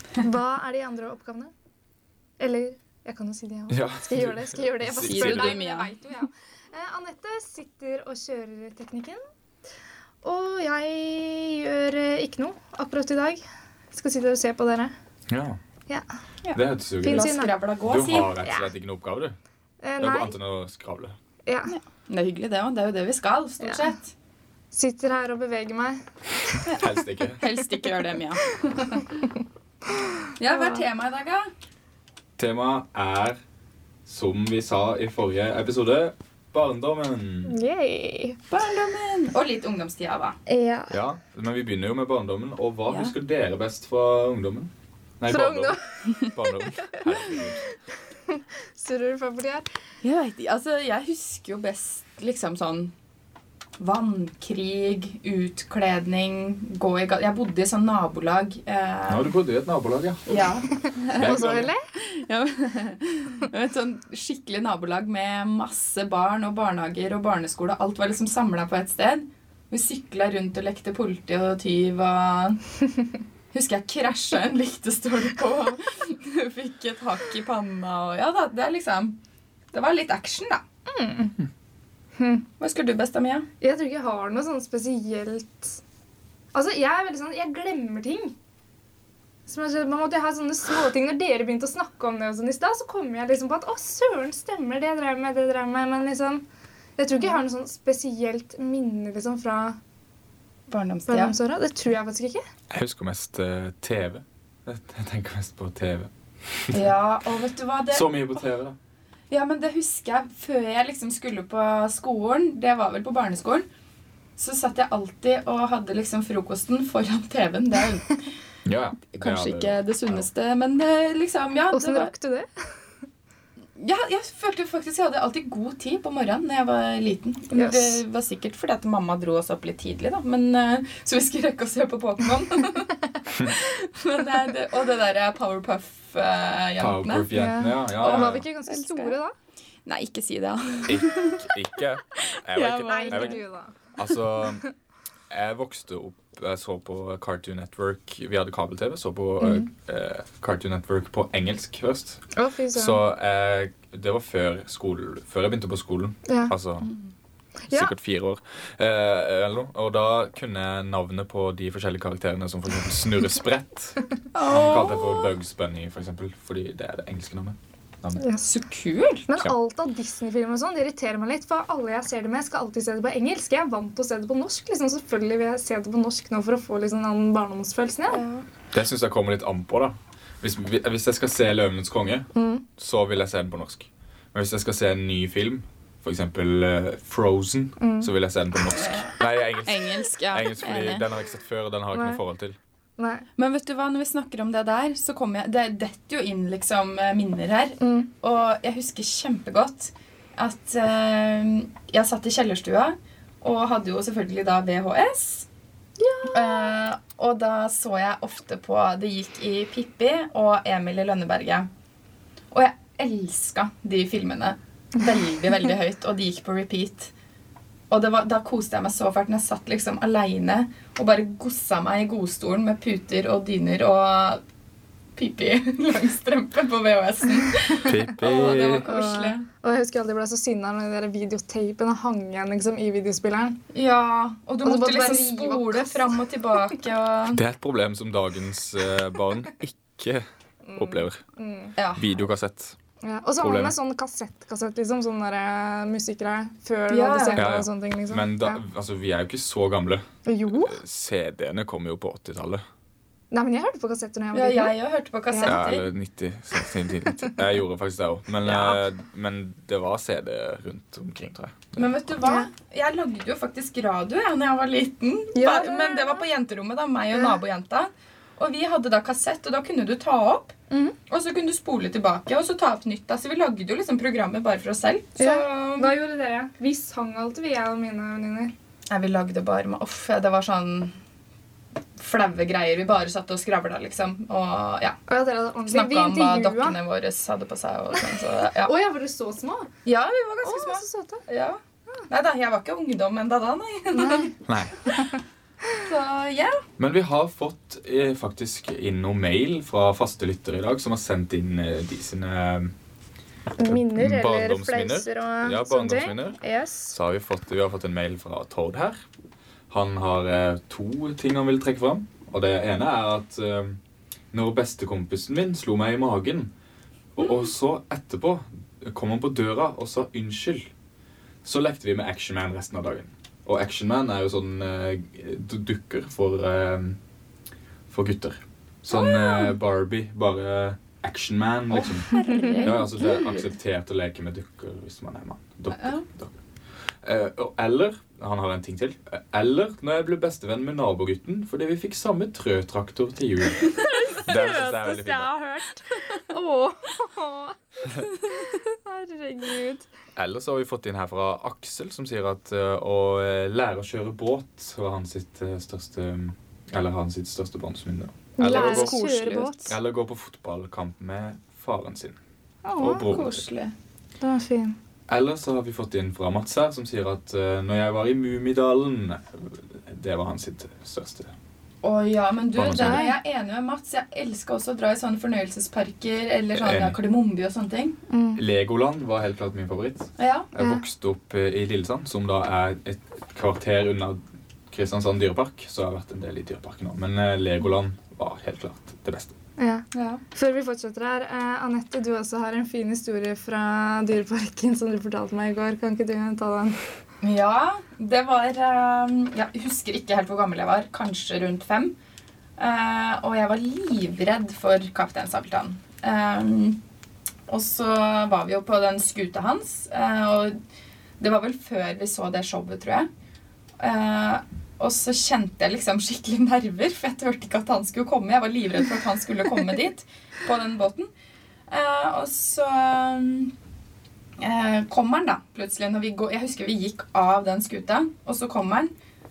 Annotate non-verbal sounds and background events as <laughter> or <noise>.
Hva er de andre oppgavene? Eller jeg kan jo si det, <laughs> jeg òg. Ja. Skal jeg gjøre det? Skal jeg gjøre det? Jeg bare Sier spør du deg, det, men jeg vet jo, ja. Eh, Anette sitter og kjører teknikken. Og jeg gjør eh, ikke noe akkurat i dag. Skal sitte og se på dere. Ja. Ja. Det hørtes jo Fin greit La ut. syn, da. skravla gå, Du si. har rett og slett ikke noe oppgave, du? Eh, Det er bare nei. annet enn å skravle. Ja. Det er hyggelig, det òg. Det er jo det vi skal, Ja. stort sett. Sitter her og beveger meg. Helst ikke. Helst ikke gjør det, Mia. <laughs> Ja, hva er temaet i dag, da? Temaet er, som vi sa i forrige episode, barndommen. Yay. Barndommen. Og litt ungdomstida, da. Ja. Ja, men vi begynner jo med barndommen. Og hva Ja. husker dere best fra ungdommen? Nei, Fra barndommen. barndommen. Herregud. Surrer for fordi her. Jeg vet, ikke, altså, jeg husker jo best liksom sånn Vannkrig, utkledning, gå i gata Jeg bodde i sånn nabolag. Nå Eh, har du bodd i et nabolag, ja. ja. Jeg <laughs> Og så, gleder meg. eller? Ja, <laughs> men- Et sånn skikkelig nabolag med masse barn og barnehager og barneskole. Alt var liksom samla på ett sted. Vi sykla rundt og lekte politi og tyv og Husker jeg krasja en lyktestolpe og <laughs> fikk et hakk i panna og Ja da, det er liksom Det var litt action, da. Hva husker du best, da, Mia? Jeg tror ikke jeg har noe sånn spesielt Altså, jeg er veldig sånn Jeg glemmer ting. Som jeg, skjønner, man måtte jo ha sånne småting Når dere begynte å snakke om det og sånn i stad, så kom jeg liksom på at å, søren, stemmer det jeg drev med, det jeg drev med. Men liksom Jeg tror ikke jeg har noe sånn spesielt minne liksom fra Barndomstida. barndomsåra. Det tror jeg faktisk ikke. Jeg husker mest eh, TV. Jeg jeg tenker mest på TV. Ja, og vet du hva? Det, Så mye på TV, da. Ja, men det husker jeg før jeg liksom skulle på skolen. Det var vel på barneskolen. Så satt jeg alltid og hadde liksom frokosten foran TV-en. Det er jo <laughs> Ja, ja. kanskje det ikke er det. det sunneste, men eh, liksom, ja. Det Åssen var, rakk du det? ja jeg følte faktisk jeg hadde alltid god tid på morgenen da jeg var liten. Men Yes. Det var sikkert fordi at mamma dro oss opp litt tidlig, da. Men, eh, så vi skulle rekke å se på <laughs> Pokémon. Men det er det- og det eh, derre Powerpuff-jentene. Powerproof-jentene, ja. ja, Og ja, var vi ikke ganske Elsker store da? Nei, ikke si det. da. Ik- Ikke. Jeg var Jeg ikke var- Nei, jeg var ikke ikke- du, da. Altså, jeg vokste opp Jeg så på Cartoon Network. Vi hadde kabel-TV. Så på Mhm. eh, eh, Cartoon Network på engelsk først. Å, fy Så søren. eh, det var før, skole, før jeg begynte på skolen. Ja. Altså Ja. sikkert fire år. Eh, eller noe. Og da kunne jeg navnet på de forskjellige karakterene, som for eksempel Snurresprett. Han kalte jeg for Bugs Bunny, for eksempel, fordi det er det engelske navnet. navnet. Yes. Så kult! Men Ja. alt av Disney-filmer og sånn, det irriterer meg litt. For alle jeg ser det med, skal alltid se det på engelsk. Jeg er vant til å se det på norsk. liksom. Selvfølgelig vil jeg se det på norsk nå for å få liksom den barndomsfølelsen igjen. Det syns jeg kommer litt an på, da. Hvis, hvis jeg skal se 'Løvenes konge', så vil jeg se den på norsk. Men hvis jeg skal se en ny film, f.eks. Uh, 'Frozen', så vil jeg se den på norsk. Nei, engelsk. Engelsk, <laughs> ja. Engelsk, fordi Enig. Den har jeg ikke sett før, og den har jeg ikke noe Nei. forhold til. Nei. Men vet du hva, når vi snakker om det der, så kommer jeg Det detter jo inn liksom eh, minner her. Mm. Og jeg husker kjempegodt at eh, jeg satt i kjellerstua og hadde jo selvfølgelig da VHS. Eh, og da så jeg ofte på Det gikk i Pippi og Emil i Lønneberget. Og jeg elska de filmene veldig, <laughs> veldig høyt, og de gikk på repeat. Og det var, da koste jeg meg så fælt når jeg satt liksom aleine og bare gossa meg i godstolen med puter og dyner og <laughs> Pippi langstrømpe på VHS-en. Å, det var Eh. Pippi. koselig. Og jeg husker alltid jeg ble så sinna når de der videotapene hang igjen liksom, i videospilleren. Ja, og du Og så måtte måtte bare liksom rive opp spole fram og tilbake og <laughs> Det er et problem som dagens eh, barn ikke opplever. Mm. Ja. Videokassett. Ja. Og så har man Problemet. med sånn kassett-kassett, liksom. Sånn der eh, musikkgreier. Før du Ja, hadde ja. CD Ja, ja. og sånne ting. liksom. Men da, altså, vi er jo ikke så gamle. ja. Jo. CD-ene kom jo på 80-tallet. Nei, men jeg hørte på kassetter da jeg ja var liten. jeg òg hørte på Ja, kassetter. eller 90. 60, 90. Jeg gjorde faktisk det òg. Men, Ja. eh, men det var CD rundt omkring, tror jeg. Men vet du hva? Jeg lagde jo faktisk radio jeg, når jeg var liten. Ja, Bare, ja, men det ja. var på jenterommet, da. Meg og nabojenta. Og vi hadde da kassett, og da kunne du ta opp. Mhm. Og så kunne du spole tilbake og så ta opp nytt. Da. Så vi lagde jo liksom programmet bare for oss selv. Så Hva gjorde dere? Vi sang alltid, vi, jeg og mine venninner. Nei, vi lagde bare med Uff, ja, det var sånn flaue greier. Vi bare satt og skravla, liksom. Og ja. Og at dere hadde ordentlig Snakka Vi om hva intervjua. dokkene våre hadde på seg. Og sånn, så, ja. Å ja, var dere så små? Å, ja, vi var ganske så små. søte. Ja. Nei da, jeg var ikke ungdom enda da, nei. Nei. Så ja. Men vi har fått eh, faktisk inn noe mail fra faste lyttere i dag som har sendt inn eh, de sine Minner eller Barndomsminner. flauser og Ja, sånne ting. barndomsminner. Yes. Så har vi fått, vi har fått en mail fra Tord her. Han har eh, to ting han vil trekke fram. Og det ene er at eh, når bestekompisen min slo meg i magen, og, og så etterpå kom han på døra og sa unnskyld, så lekte vi med Action Man resten av dagen. Og Action Man er jo sånn eh, du- dukker for, eh, for gutter. Sånn eh, Barbie, bare Action Man, liksom. Ja, altså det er akseptert å leke med dukker hvis man er mann. Dukker. Ja. dukker. Eh, og eller Han har en ting til. Eh, Eller når jeg ble bestevenn med nabogutten fordi vi fikk samme trøtraktor til jul. Det synes jeg er veldig fint. da. har <laughs> hørt. Åh. <laughs> Herregud. Eller så har vi fått inn her fra Aksel, som sier at eh, å eh, lære å kjøre båt var hans sitt eh, største Eller hans sitt største barndomsminne. Eller, å Lære å gå- kjøre koselig båt. ut. eller gå på fotballkamp med faren sin. Å, broren. koselig. Den var fin. Eller så har vi fått inn fra Mats her, som sier at uh, når jeg var i Mummidalen Det var hans sitt største. Å ja, men du, Hva med der er deg? jeg enig med Mats. Jeg elsker også å dra i sånne fornøyelsesparker eller sånn, ja, Enig. Kardemommeby og sånne ting. Mm. Legoland var helt klart min favoritt. Ja. Jeg Ja. vokste opp eh, i Lillesand, som da er et kvarter unna Kristiansand dyrepark. Så jeg har vært en del i dyreparken òg. Men eh, Legoland var helt klart det beste. Ja. ja. Før vi fortsetter her, eh, Anette, du også har en fin historie fra Dyreparken som du fortalte meg i går. Kan ikke du ta den? Ja, det var ehm, ja, Jeg husker ikke helt hvor gammel jeg var. Kanskje rundt fem. Eh, og jeg var livredd for Kaptein Sabeltann. Ehm, og så var vi jo på den skuta hans, eh, og det var vel før vi så det showet, tror jeg. Eh, og så kjente jeg liksom skikkelig nerver, for jeg turte ikke at han skulle komme. Jeg var livredd for at han skulle komme dit på den båten. Eh, og så ehm, eh, kommer han da, plutselig. Når vi går, jeg husker vi gikk av den skuta, og så kommer han.